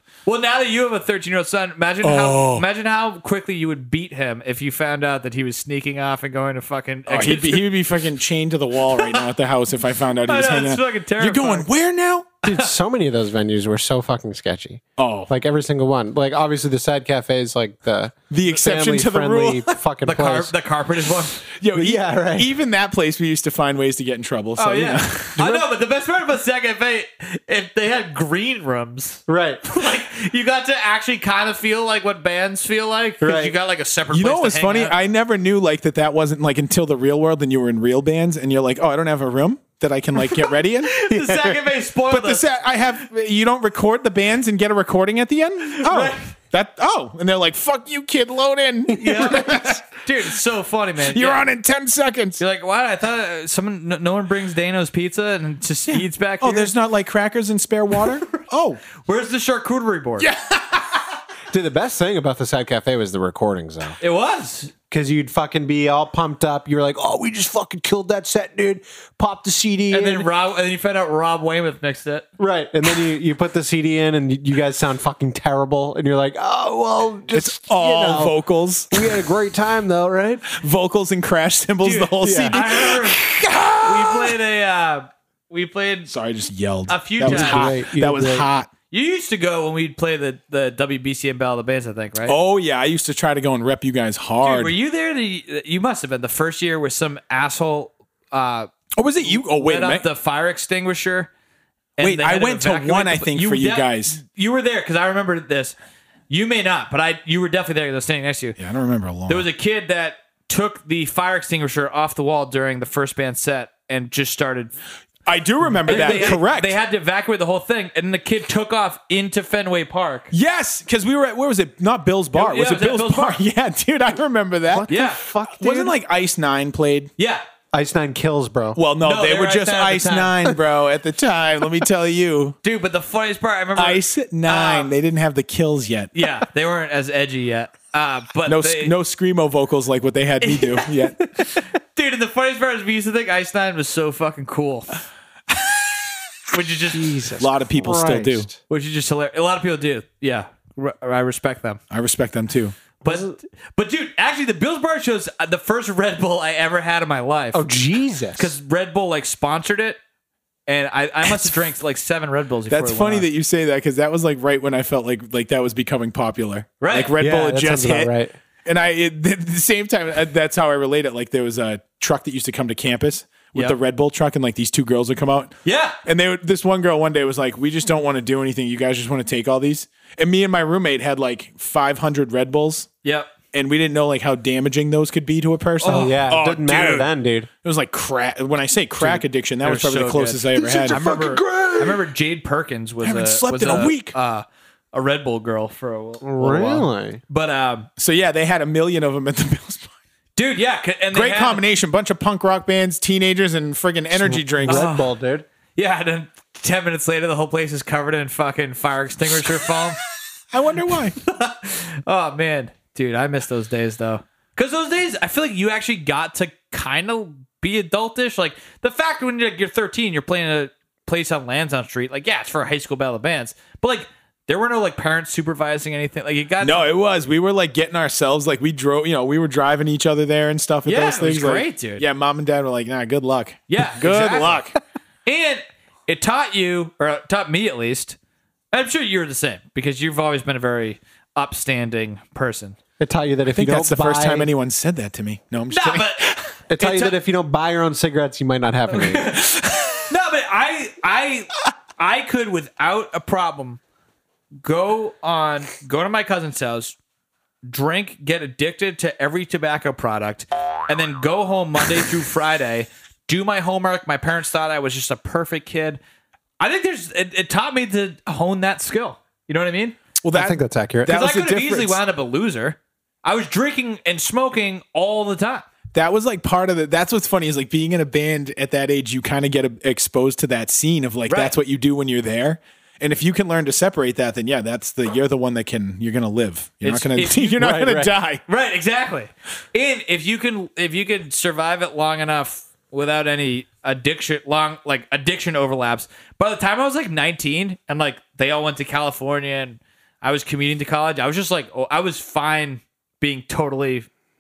Well, now that you have a 13 year old son, imagine how Oh. imagine how quickly you would beat him if you found out that he was sneaking off and going to fucking. Oh, he'd be, he would be fucking chained to the wall right now at the house if I found out he I was know, hanging it's out. fucking You're going terrifying. where now? Dude, so many of those venues were so fucking sketchy. Oh, Like every single one. Like obviously the side cafe is like the the exception to the family-friendly rule. fucking the, car, place. the carpeted one. Yo, e- Yeah, right. Even that place, we used to find ways to get in trouble. So, Oh you yeah, know. I know. But the best part about second fate, if they had green rooms, right. like you got to actually kind of feel like what bands feel like. 'cause Right. You got like a separate. You place know what to was hang funny? out. I never knew like that. That wasn't like until the real world, and you were in real bands, and you're like, oh, I don't have a room that I can like get ready in. the second fate spoiled but the us. set I have, you don't record the bands and get a recording at the end. Oh, Right. that. Oh, and they're like, fuck you, kid, load in. Yeah. Dude, it's so funny, man. You're Yeah. on in ten seconds. You're like, what? I thought uh, someone, no, no one brings Dano's pizza and just eats back. Oh, here? there's not like crackers and spare water. oh, Where's the charcuterie board? Yeah, Dude, the best thing about the side cafe was the recordings though. it was. because you'd fucking be all pumped up. You're like, oh, we just fucking killed that set, dude. Pop the CD And in. then Rob, and then you found out Rob Weymouth mixed it. right. And then you, you put the CD in and you, you guys sound fucking terrible. And you're like, oh, well, just. It's all you know, vocals, We had a great time though, right? vocals and crash cymbals. the whole yeah. CD. I remember we played a uh, we played. Sorry, I just yelled. A few that was times. hot. Great, you that did was great. hot. You used to go when we'd play the the WBCM Battle of the Bands, I think, right? Oh yeah, I used to try to go and rep you guys hard. Dude, were you there? The, you must have been the first year where some asshole uh, oh, was it you? Oh wait, lit a up minute. the fire extinguisher. and Wait, they I had went to evacuate one, the- I think, for you de- guys. You were there because I remember this. You may not, but I you were definitely there. 'cause I was standing next to you. yeah, I don't remember a long. There was a kid that took the fire extinguisher off the wall during the first band set and just started. I do remember that. they, Correct. They had to evacuate the whole thing, and the kid took off into Fenway Park. yes, because we were at where was it? Not Bill's Bar. Yeah, was it it was at Bill's, Bill's Bar? Bar. Yeah, dude, I remember that. Yeah, Fuck, dude. Wasn't like Ice Nine played? yeah. Ice Nine Kills, bro. Well, no, No, they, they were were Ice just Nine at the Ice time. Nine, bro, at the time. Let me tell you, Dude, but the funniest part, I remember Ice Nine. Uh, they didn't have the kills yet. yeah, they weren't as edgy yet. Uh, but No, they, no screamo vocals like what they had me do yet. dude. And the funniest part is we used to think Ice Nine was so fucking cool, which is just Jesus. A lot of people still do. Christ. which is just hilarious. A lot of people do. Yeah, Re- I respect them. I respect them too. But but dude, actually, the Bills Bar shows uh, the first Red Bull I ever had in my life. Oh Jesus! because Red Bull like sponsored it, and I, I must have drank like seven Red Bulls. Before That's it went funny on. that you say that because that was like right when I felt like like that was becoming popular. Right. like Red Yeah, Bull had that just sounds about hit. right. And I it, at the same time uh, that's how I relate it. Like there was a truck that used to come to campus with Yep. the Red Bull truck, and like these two girls would come out. Yeah. and they would, this one girl one day was like, "We just don't want to do anything. You guys just want to take all these." And me and my roommate had like 500 Red Bulls, Yep. and we didn't know like how damaging those could be to a person. oh yeah, Oh, it doesn't matter dude. then, dude. It was like crack. When I say crack addiction, that was they're probably the so good. closest I ever had. I remember. I remember Jade Perkins was haven't a, slept was in a week. Uh, a Red Bull girl for a wh- little while. Really? But um, So yeah, they had a million of them at the Bills. Bar. dude, yeah, c- and they Great had- combination. Bunch of punk rock bands, teenagers, and friggin' energy drinks. Uh-huh. Red Bull, dude. Yeah, and then ten minutes later, the whole place is covered in fucking fire extinguisher foam. I wonder why. Oh man, dude, I miss those days though. Because those days, I feel like you actually got to kind of be adultish. Like the fact when you're, you're 13, you're playing at a place on Lansdowne Street. Like, yeah, it's for a high school battle of bands, but like there were no like parents supervising anything. Like you got No, it was. We were like getting ourselves like we drove. You know, we were driving each other there and stuff. At Yeah, those it was things. like- great, dude. Yeah, mom and dad were like, "Nah, good luck." Yeah, good exactly. luck. and it taught you, or it taught me at least. and I'm sure you're the same because you've always been a very upstanding person. It taught you that I if think you don't that's the first buy- time anyone said that to me. No, I'm just No, kidding. but It taught it you ta- that if you don't buy your own cigarettes, you might not have any. No, but I I I could without a problem go on go to my cousin's house, drink, get addicted to every tobacco product, and then go home Monday through Friday, do my homework. My parents thought I was just a perfect kid. I think there's it, it taught me to hone that skill. You know what I mean? well, that, I think that's accurate. That Because was I the could have easily difference. wound up a loser. I was drinking and smoking all the time. that was like part of the that's what's funny is like being in a band at that age you kind of get a, exposed to that scene of like Right. that's what you do when you're there and if you can learn to separate that then yeah that's the you're the one that can you're gonna live you're It's- not gonna if you- you're not right, gonna right. die Right, exactly. And if you can if you can survive it long enough without any addiction long like addiction overlaps. By the time I was like 19 and like they all went to California and I was commuting to college, I was just like oh, I was fine being totally